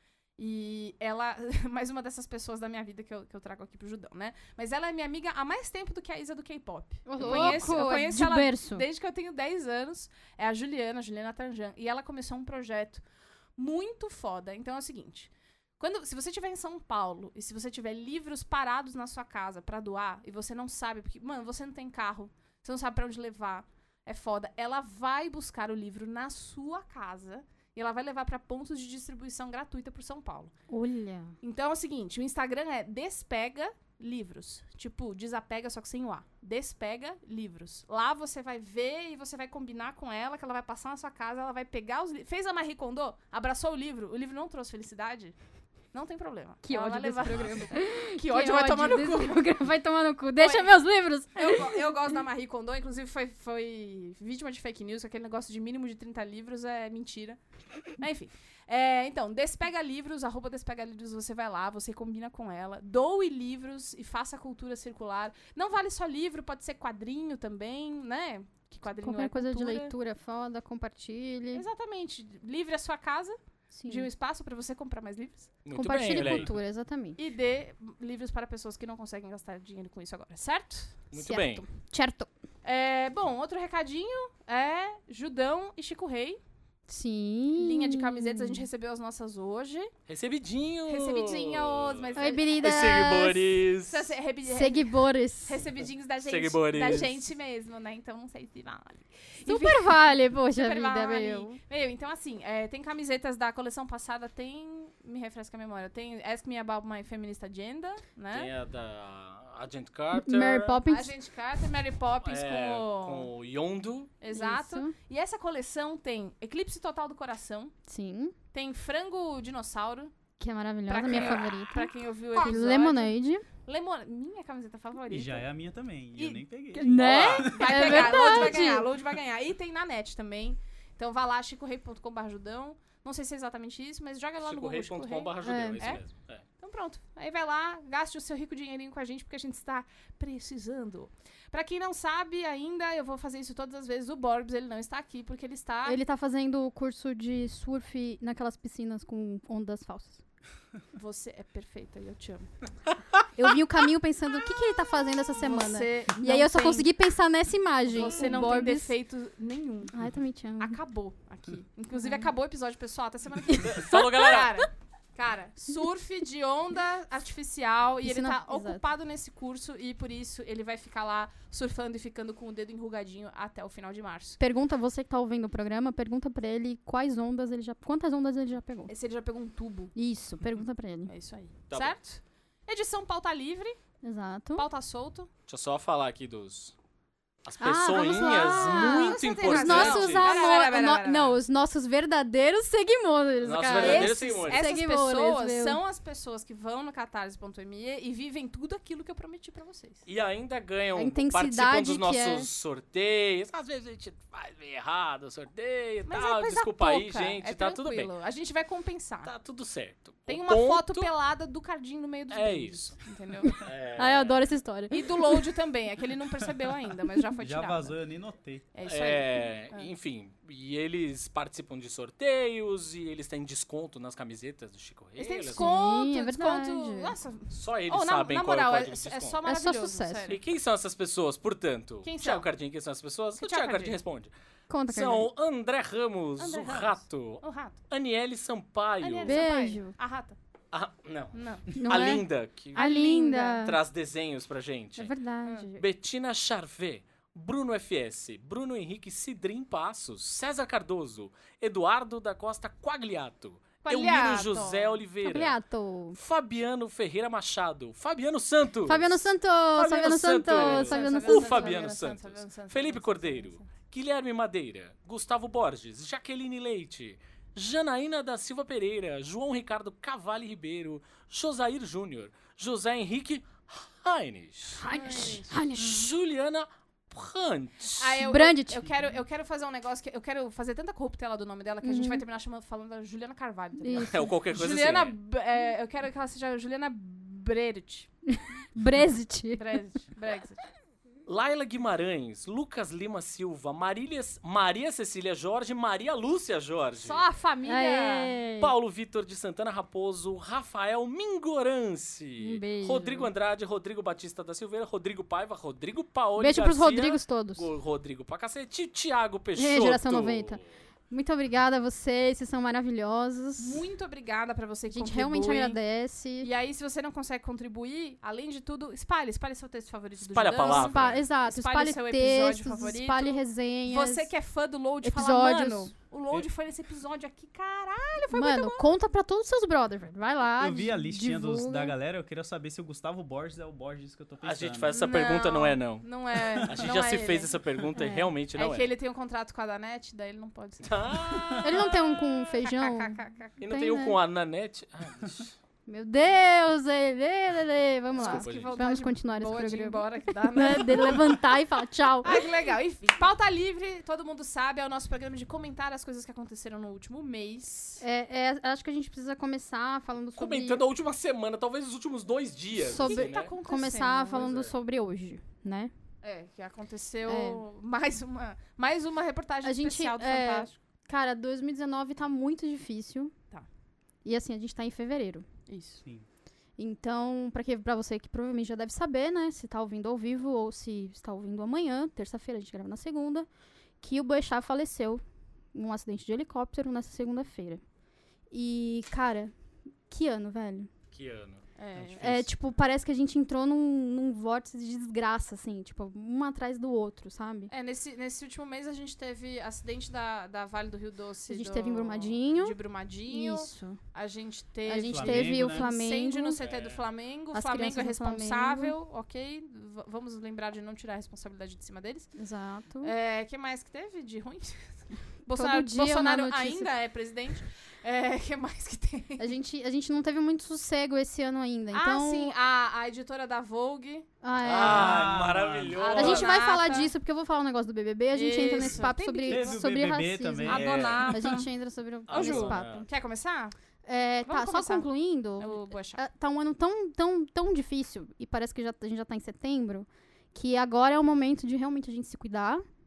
E ela, mais uma dessas pessoas da minha vida que eu, que eu trago aqui pro Judão, né? Mas ela é minha amiga há mais tempo do que a Isa do K-pop. Ô, Eu conheço- eu louco, é conheço de ela berço. Desde que eu tenho 10 anos, é a Juliana, a Juliana Tranjan, e ela começou um projeto muito foda. Então é o seguinte, quando se você estiver em São Paulo e se você tiver livros parados na sua casa pra doar e você não sabe porque, mano, você não tem carro, você não sabe pra onde levar, é foda. Ela vai buscar o livro na sua casa e ela vai levar pra pontos de distribuição gratuita por São Paulo. Olha. Então é o seguinte, o Instagram é despega livros. Tipo, desapega só que sem o A. Despega livros. Lá você vai ver e você vai combinar com ela, que ela vai passar na sua casa, ela vai pegar os livros. Fez a Marie Kondo? Abraçou o livro? O livro não trouxe felicidade? Não tem problema. Que Ela ódio vai desse levar- programa. Que ódio, vai tomar no desse cu. programa, Vai tomar no cu. Deixa meus livros. Eu, go- eu gosto da Marie Kondo, inclusive foi, foi vítima de fake news, aquele negócio de mínimo de 30 livros é mentira. Mas, Enfim. É, então, despega livros, arroba despega livros, você vai lá, você combina com ela. Doe livros e faça a cultura circular. Não vale só livro, pode ser quadrinho também, né? Que quadrinho Qualquer é coisa de cultura. leitura foda, compartilhe. Exatamente. Livre a sua casa Sim. de um espaço para você comprar mais livros. Muito bem, Compartilhe olha aí. cultura, exatamente. E dê livros para pessoas que não conseguem gastar dinheiro com isso agora, certo? Muito Certo. bem. Certo. É, bom, outro recadinho é Judão e Chico Rei. Sim. Linha de camisetas, a gente recebeu as nossas hoje. Recebidinho! Recebidinhos, mas. Oi, queridas. Os seguidores! Precisa ser é rebi- Seguidores. Recebidinhos da gente. Seguidores. Da gente mesmo, né? Então não sei se vale. Super vale, poxa Super vida, vale. meu. Meu, então assim, é, tem camisetas da coleção passada, tem. Me refresca a memória. Tem Ask Me About My Feminist Agenda, Tem né? a da Agent Carter. Mary A Poppins. gente Carter, Mary Poppins é, com, o... com o Yondo. Exato. Isso. E essa coleção tem Eclipse Total do Coração, Sim. tem Frango Dinossauro, Que é maravilhosa, Pra minha quem- favorita. pra quem ouviu o episódio. Lemonade. Lemon... Minha camiseta favorita. E já é a minha também. E E- eu nem peguei. Né? Vai É pegar, Load vai verdade. ganhar, Load vai ganhar. E tem na net também. Então vá lá, chicorei.com.br. Não sei se é exatamente isso, mas joga lá no Google. Chico Rei. chicorrei.com.br judeu, é isso É. mesmo. É. Então pronto. Aí vai lá, gaste o seu rico dinheirinho com a gente, porque a gente está precisando. Pra quem não sabe ainda, eu vou fazer isso todas as vezes. O Borbs, ele não está aqui, porque ele está... Ele tá fazendo o curso de surf naquelas piscinas com ondas falsas. Você é perfeita e eu te amo. Eu vi o caminho pensando o que, que ele tá fazendo essa semana. Você e não aí eu só tem- consegui pensar nessa imagem. Você O não Borbs- Uhum. tem defeito nenhum. Ai, também te amo. Acabou Uhum. aqui. Inclusive, acabou o episódio, pessoal. Até semana que vem. Falou, galera! Cara, cara, surf de onda artificial e Isso ele não- tá exato. ocupado nesse curso e por isso ele vai ficar lá surfando e ficando com o dedo enrugadinho até o final de março. Pergunta, você que tá ouvindo o programa, pergunta pra ele quais ondas ele já. Quantas ondas ele já pegou. Esse ele já pegou um tubo. Isso, pergunta pra ele. É isso aí. Tá bom. certo? Edição pauta livre, Exato. pauta solto. Deixa eu só falar aqui dos... As Ah, vamos pessoinhas lá. muito Você tem razão. Os importantes. Pera, nossos pera, amor- pera, no- pera, Não, pera. os nossos verdadeiros seguidores, Nossos cara. verdadeiros- Esses- seguidores. essas Seguidores, pessoas meu. são as pessoas que vão no catarse.me e vivem tudo aquilo que eu prometi pra vocês. E ainda ganham, A intensidade participam dos que nossos é. sorteios. Às vezes a gente faz meio errado o sorteio e Mas tal. é coisa Ah, Desculpa pouca. aí, gente. é tá tudo bem. tranquilo. A gente vai compensar. Tá tudo certo. Tem O uma foto ponto pelada do Cardinho no meio dos É brindes, isso. Entendeu? é- Ai, eu adoro essa história. E do load também, é que ele não percebeu ainda, mas já foi Já tirado. vazou, eu nem notei. É isso aí. É, Ah. enfim, e eles participam de sorteios e eles têm desconto nas camisetas do Chico Rei. Eles têm olha só. desconto, Sim, é desconto. verdade. Nossa, Só eles ou na, sabem na qual moral, é o é, código de é desconto. só maravilhoso. sucesso. sério. E quem são essas pessoas, portanto? Quem Tiago são? Cardinho, quem são essas pessoas? O Tiago Tiago Cardinho. Cardinho responde. Conta, São André Ramos, André o Ramos. Rato, O rato. Aniele Sampaio, Aliás, Beijo. seu pai. A rata. a, não, Não. Carmen. Não a é? Linda, que A linda. traz desenhos pra gente. É verdade. Betina Charvet, Bruno FS, Bruno Henrique Cidrim Passos, César Cardoso, Eduardo da Costa Quagliato, Elmiro Quagliato. José Oliveira, Obrigado. Fabiano Ferreira Machado, Fabiano Santos, Fabiano Santos, Fabiano Fabiano Santos, Santos. Fabiano O Santos. Fabiano Santos. Felipe Cordeiro. Guilherme Madeira, Gustavo Borges, Jaqueline Leite, Janaína da Silva Pereira, João Ricardo Cavalli Ribeiro, Josair Júnior, José Henrique Heines, Heinrich, Heinrich. Juliana Prantz. Ah, eu, Brandt. eu, eu quero, eu quero fazer um negócio que eu quero fazer tanta corruptela do nome dela que a Uhum. gente vai terminar chamando, falando da Juliana Carvalho. tá ligado? Isso. É, ou qualquer coisa Juliana, assim. B- é, eu quero que ela seja Juliana Brerit. Brexit. Brexit. Brexit. Laila Guimarães, Lucas Lima Silva, Marília, Maria Cecília Jorge, Maria Lúcia Jorge. Só a família. Aê. É. Paulo Vitor de Santana Raposo, Rafael Mingorance, Um beijo. Rodrigo Andrade, Rodrigo Batista da Silveira, Rodrigo Paiva, Rodrigo Paoli Beijo pros Garcia, Rodrigos todos. Go- Rodrigo pra cacete, Thiago Peixoto. geração 90. Muito obrigada a vocês, vocês são maravilhosos. Muito obrigada pra você a que gente contribui. realmente agradece. E aí, se você não consegue contribuir, além de tudo, espalhe, espalhe seu texto favorito Espalha a do Judão. palavra. Espa- Exato, Espalhe espalhe, seu episódio textos, favorito. espalhe resenhas. Você que é fã do Load, fala, Episódios. mano, o Load foi nesse episódio aqui, caralho. Mano, conta pra todos os seus brothers, velho. Vai lá. Eu vi a listinha dos- divulga. da galera, eu queria saber se o Gustavo Borges é o Borges que eu tô pensando. A gente faz essa Não. pergunta, não é não. Não é. A gente não já é se ele. fez essa pergunta e É. realmente não É é. que ele tem um contrato com a Danete, daí ele não pode ser. Ah, Ele não tem um com feijão? KKKKK. e não tem, tem o né? com a Nanete? Ah, deixa. Meu Deus, ei, ei, ei, ei, vamos lá. Desculpa, gente. Vamos continuar esse Boa de ir programa. embora que dá, né? Né, De levantar e falar tchau. Ah, que legal. Enfim, pauta livre, todo mundo sabe, é o nosso programa de comentar as coisas que aconteceram no último mês. É, é, acho que a gente precisa começar falando sobre... Comentando a última semana, talvez os últimos dois dias. Sobre- assim, O que que tá né? acontecendo? Começar falando é. sobre hoje, né? É, que aconteceu É. mais uma mais uma reportagem A gente, especial do é, Fantástico. Cara, 2019 tá muito difícil. Tá. E assim, a gente tá em fevereiro. Isso. Então, pra que, pra você que provavelmente já deve saber, né? Se tá ouvindo ao vivo ou se está ouvindo amanhã, terça-feira, a gente grava na segunda, que o Boechat faleceu em um acidente de helicóptero nessa segunda-feira. E, cara, que ano, velho. Que ano. É, É, tipo, parece que a gente entrou num, num vórtice de desgraça, assim, tipo, um atrás do outro, sabe? É, nesse, nesse último mês a gente teve acidente da, da Vale do Rio Doce. A gente do- teve em Brumadinho. De Brumadinho. Isso. A gente teve. A gente Flamengo, teve o né? Flamengo. Incêndio no CT É. do Flamengo. O As Flamengo é crianças do responsável, ok? V- vamos lembrar de não tirar a responsabilidade de cima deles. Exato. É, que mais que teve de ruim? Bolsonaro, dia uma Bolsonaro notícia. ainda é presidente. É, que mais que tem? A gente, a gente não teve muito sossego esse ano ainda. Então, ah, sim, a, a editora da Vogue. Ah, é. Ah, Ah, maravilhoso. a gente vai Donata. falar disso, porque eu vou falar um negócio do BBB. A gente entra nesse Isso. papo Tem sobre, Teve o sobre BBB racismo. também. A É. Donata. A gente entra sobre o- Ô, nesse Ju. papo. Quer começar? É, Vamos tá, só começar. concluindo, O Boechat. é, tá um ano tão, tão, tão difícil, e parece que já, a gente já tá em setembro, que agora é o momento de realmente a gente se cuidar